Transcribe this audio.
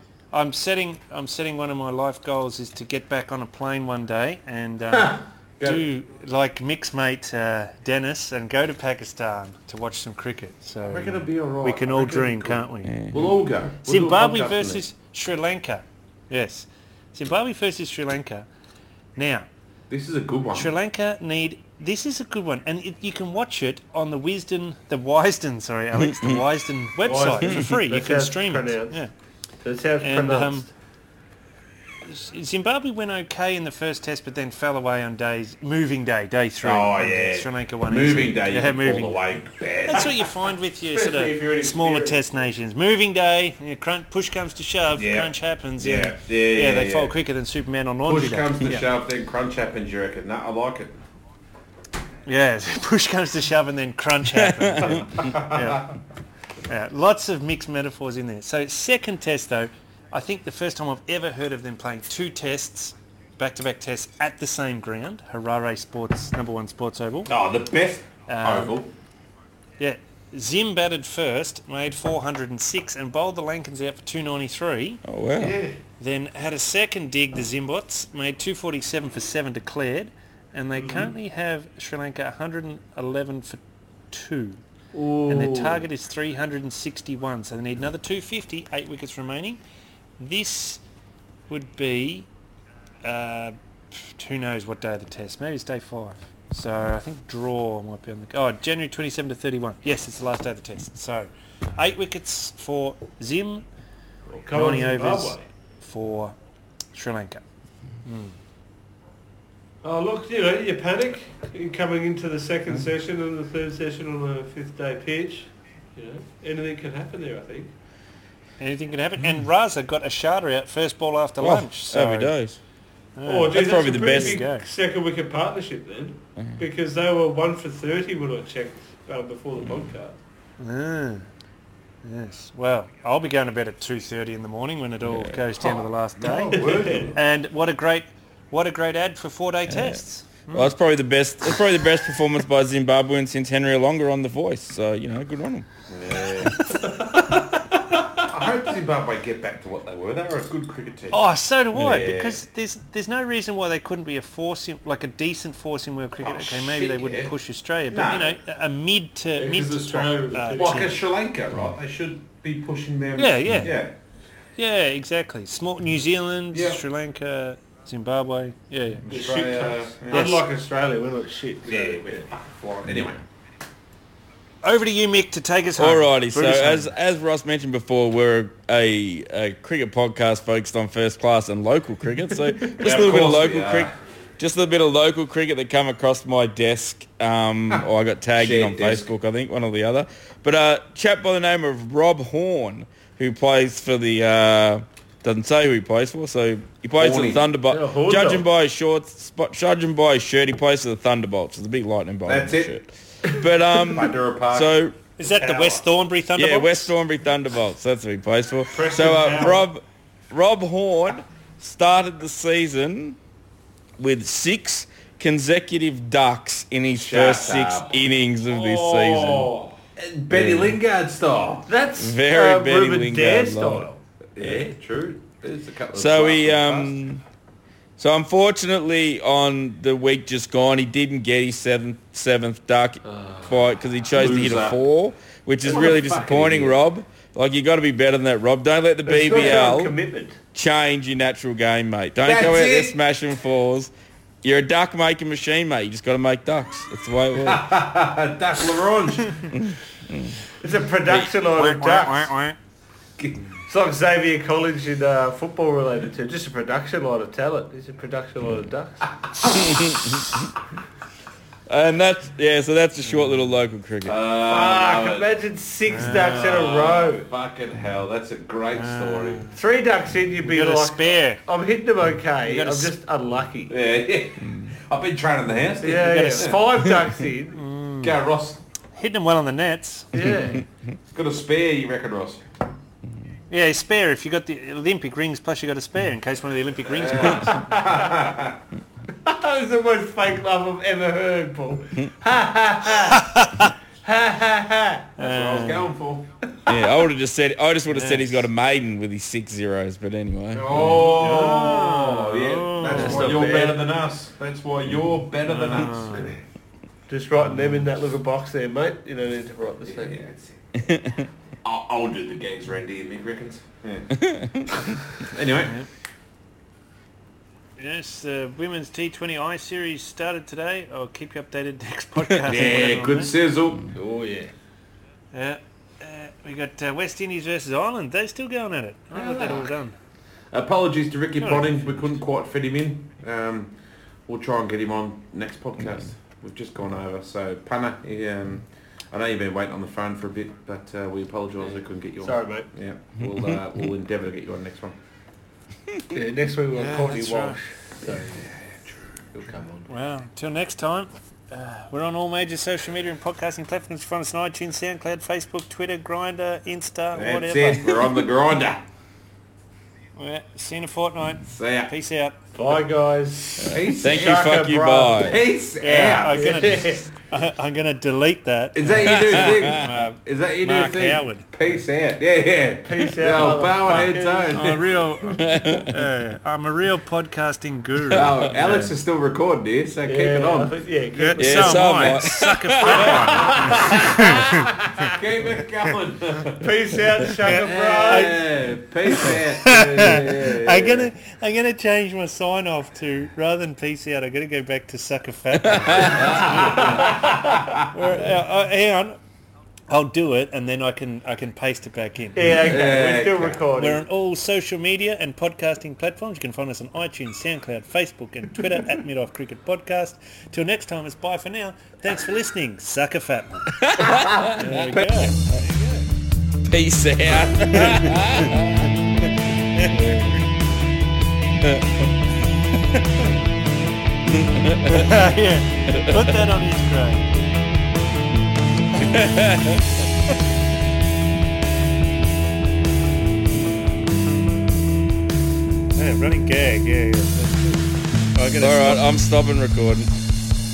I'm setting I'm setting one of my life goals is to get back on a plane one day and um, Go. do like mixmate uh, Dennis and go to Pakistan to watch some cricket. So I reckon it'll be all right. we can I all reckon it'll be dream, cool. can't we? we'll all go. We'll do a Zimbabwe podcast on this. versus Sri Lanka. Yes, Zimbabwe versus Sri Lanka. Now This is a good one. Sri Lanka need. This is a good one, and it, you can watch it on the Wisden, the Wisden, sorry, Alex, the Wisden website for free. You That's can how it's stream it. pronounced. Yeah. That's how it's And, um, pronounced. Zimbabwe went okay in the first test, but then fell away on days moving day, day three. Oh, And yeah. Sri Lanka won. easily. Moving day, you yeah, can moving. fall away bad. That's what you find with your sort Especially if you're of smaller inexperienced. test nations. Moving day, you know, crunch, push comes to shove, Yeah. crunch happens. Yeah. and, Yeah, yeah, they yeah. fall quicker than Superman on laundry Push day. comes to yeah. shove, then crunch happens, you reckon? No, I like it. Yeah, push comes to shove, and then crunch happens. yeah. Yeah, lots of mixed metaphors in there. So second test though, I think the first time I've ever heard of them playing two tests, back-to-back tests at the same ground, Harare Sports Number One Sports Oval. Oh, the best oval. Yeah, Zim batted first, made 406, and bowled the Lankans out for 293. Oh wow. Then had a second dig, the Zimbots, made 247 for 7 declared, and they currently have Sri Lanka 111 for 2. And their target is 361, so they need another 250, 8 wickets remaining. This would be, uh, pff, who knows what day of the test, maybe it's day 5. So I think draw might be on the... Oh, January 27 to 31. Yes, it's the last day of the test. So 8 wickets for Zim, Come on, 90 overs Zimbabwe. for Sri Lanka. Oh, look, you know, you panic in coming into the second session and the third session on the fifth day pitch. You know, anything can happen there, I think. Anything can Mm. happen. And Raza got a charter out first ball after Well, lunch. So Oh, happy days. oh, gee, That's probably a the pretty best- big Go. second wicket partnership then, because they were one for thirty when I checked uh, before the podcast. Mm. Yes. Well, I'll be going to bed at 2.30 in the morning when it all goes down to the last Oh, day. and what a great, what a great ad for four-day tests. Well, that's probably the best. That's probably the best performance by Zimbabwean since Henry Olonga on The Voice. So you know, good on him. I hope Zimbabwe get back to what they were. They were a good cricket team. Oh, so do I. Yeah. Because there's there's no reason why they couldn't be a force in, like a decent force in world cricket. Oh, okay, maybe shit, they wouldn't yeah. push Australia, but Nah. you know, a- a mid to Yeah, 'cause mid to top, Australia was a uh, team. team. like a Sri Lanka, right? They should be pushing them. Yeah, yeah. Yeah. Yeah, exactly. Small New Zealand, Yeah. Sri Lanka, Zimbabwe. Yeah, yeah. The Australia, shit colours. yeah. Unlike Australia, we're not shit. so- Yeah, we're flying. Anyway. Over to you, Mick, to take us home. Alrighty, so Bring us home. as as Ross mentioned before, we're a, a cricket podcast focused on first class and local cricket. So just Yeah, a of little bit of course we local are. cricket, just a little bit of local cricket that come across my desk, um, or I got tagged in Shared on desk. Facebook, I think one or the other. But a chap by the name of Rob Horn, who plays for the uh, doesn't say who he plays for, so he Horny. plays for the Yeah, Thunderbolt. Horn judging dog. by his shorts, spot, judging by his shirt, he plays for the Thunderbolts. It's a big lightning bolt. on That's his it. Shirt. But um, Under a park. so is that the West Thornbury Thunderbolts? yeah, West Thornbury Thunderbolts. That's what he plays for. Preston so uh, Power. Rob Rob Horn started the season with six consecutive ducks in his Shut first up. six innings of this Oh, Benny Lingard style. that's Very uh, Benny Ruben Lingard Dare like. style. Yeah, true. There's a couple season. of So he classes um, so unfortunately on the week just gone, he didn't get his seventh seventh duck because he chose to hit Loser. a four, which is What a really fucking disappointing, idiot. Rob. Like you got to be better than that, Rob. Don't let the It's not showing BBL commitment. change your natural game, mate. Don't That's go out there it. smashing fours. You're a duck making machine, mate. You just got to make ducks. That's the way it works. That's LaRange. It's a production line of ducks. It's like Xavier College in uh, football related to just a production line of talent. It's a production line of ducks. and that's yeah. So that's a short little local cricket. love Fuck, it. Ah, imagine six ducks in a row. Fucking hell, that's a great story. Three ducks in, you'd be Got a like, spare. I'm hitting them okay. You I'm gotta s- just unlucky. Yeah, yeah. I've been training the house. Yeah, yeah. Five ducks in. Go, Ross. Hitting them well on the nets. Yeah. Got a spare, you reckon, Ross? Yeah, spare. If you got the Olympic rings, plus you got a spare in case one of the Olympic rings breaks. That was the most fake love I've ever heard, Paul. That's what I was going for. yeah, I would have just said. I just would have said he's got a maiden with his six zeros. But anyway. Oh, yeah. That's That's why not you're bad. better than us. That's why you're better than us. Uh. Just writing them in that little box there, mate. You don't need to write this Yeah, thing. that's it. I'll, I'll do the games, Randy and Mick reckons. Yeah. anyway, Yes, the women's T20 I series started today. I'll keep you updated next podcast. yeah, good sizzle. Oh, yeah. Uh, uh, we got uh, West Indies versus Ireland. They're still going at it. I thought they'd all done. Apologies to Ricky No. Ponting, we couldn't quite fit him in. Um, we'll try and get him on next podcast. We've just gone over, so Panna, he, um, I know you've been waiting on the phone for a bit, but uh, we apologise we couldn't get you on. Sorry, mate. Yeah, we'll uh, we'll endeavour to get you on next one. Yeah, next week we're on Yeah, Courtney that's Walsh. right. So, he'll come on. Well, until next time, uh, we're on all major social media and podcasting platforms. Find us on iTunes, SoundCloud, Facebook, Twitter, Grinder, Insta, That's whatever. it. We're on the grinder. Yeah, see you in a fortnight. See ya. Peace out. Bye, guys. Peace. Thank you. Shaka Fuck you. bra. Bye. Peace out. I'm gonna, I, I'm gonna delete that. Is that your new thing? Is that your new Mark thing? Howard. Peace out. Yeah, yeah. Peace Oh, out, bow our heads motherfuckers. on. I'm a real, uh, I'm a real podcasting guru. Oh, Alex is still recording here, so keep it Yeah, I on. think- yeah, keep Yeah, it Yeah, so, so am am I. I. Suck a fat one. Keep it going. Peace out, Shaka Bro. Yeah, peace out. Yeah, yeah, yeah, yeah. I'm gonna, I'm gonna change my sign off to rather than peace out. I'm gonna go back to suck a fat. one. Or, uh, uh, hang on, I'll do it, and then I can, I can paste it back in. Yeah, okay. We're still Okay. recording. We're on all social media and podcasting platforms. You can find us on iTunes, SoundCloud, Facebook and Twitter at Mid Off Cricket Podcast. Till next time, it's bye for now. Thanks for listening. Suck a fat one. there we go. Peace out. yeah. Put that on his grave. yeah, running gag, yeah, yeah. That's good. Oh, I gotta All right, I'm stopping recording.